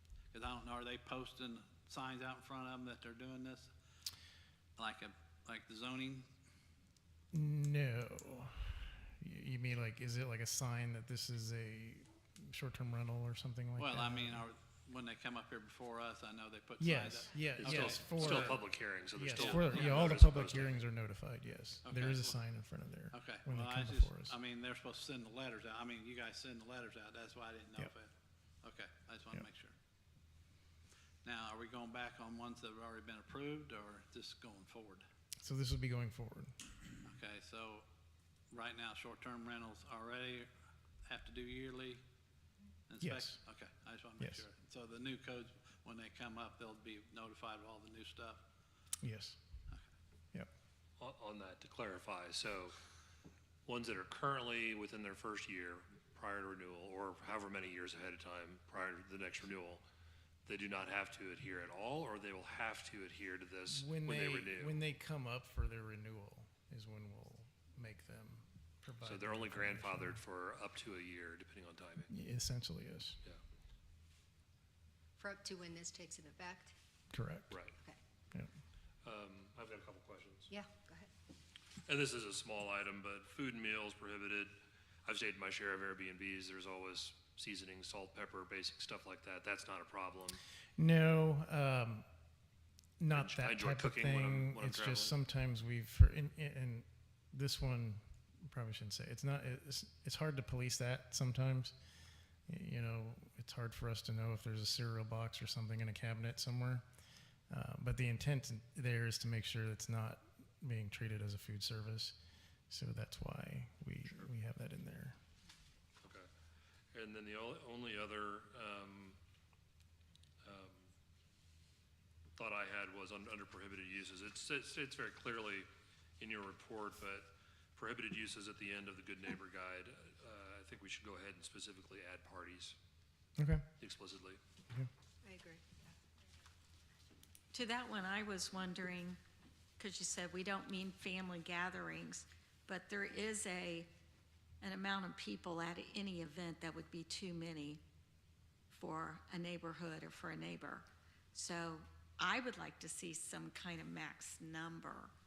because I don't know, are they posting signs out in front of them that they're doing this? Like a, like the zoning? No. You, you mean like, is it like a sign that this is a short-term rental or something like Well, I that? mean, are, when they come up here before us, I know they put signs up. Yes, yeah, It's yes, still, for, still a public hearing, so there's yes, still. for, you yeah, know, all the notice public posted. hearings are notified, yes. Okay, There is a well- sign in front of there. Okay, When they well, I come just, before us. I mean, they're supposed to send the letters out, I mean, you guys send the letters out, that's why I didn't know Yep. if it, okay, I just wanna Yep. make sure. Now, are we going back on ones that have already been approved, or just going forward? So this will be going forward. Okay, so, right now, short-term rentals already have to do yearly Yes. inspection? Okay, I just wanna make Yes. sure. So the new codes, when they come up, they'll be notified of all the new stuff? Yes. Yep. On, on that, to clarify, so ones that are currently within their first year prior to renewal, or however many years ahead of time prior to the next renewal, they do not have to adhere at all, or they will have to adhere to this when they renew? When they come up for their renewal is when we'll make them provide. So they're that only information. grandfathered for up to a year, depending on timing. Y- Essentially, yes, Yeah, For up to when this takes an effect? correct. right. Okay, Yep. Um, I've got a couple questions. yeah, go ahead. And this is a small item, but food and meals prohibited. I've stayed in my share of Airbnbs. There's always seasoning, salt, pepper, basic stuff like that. That's not a problem. No, um, not I that enjoy type of cooking when I'm- thing. when I'm It's traveling. just sometimes we've, for- and, and this one, probably shouldn't say, it's not, it's, it's hard to police that sometimes. Y- You know, it's hard for us to know if there's a cereal box or something in a cabinet somewhere. Uh, but the intent there is to make sure it's not being treated as a food service. So that's why we, we have that in there. Okay. And then the o- only other um, um, thought I had was un- under prohibited uses. It states states very clearly in your report, but prohibited uses at the end of the Good Neighbor Guide. Uh, I think we should go ahead and specifically add parties Okay. explicitly. I agree. To that one, I was wondering, because you said we don't mean family gatherings, but there is a, an amount of people at any event that would be too many for a neighborhood or for a neighbor. So I would like to see some kind of max number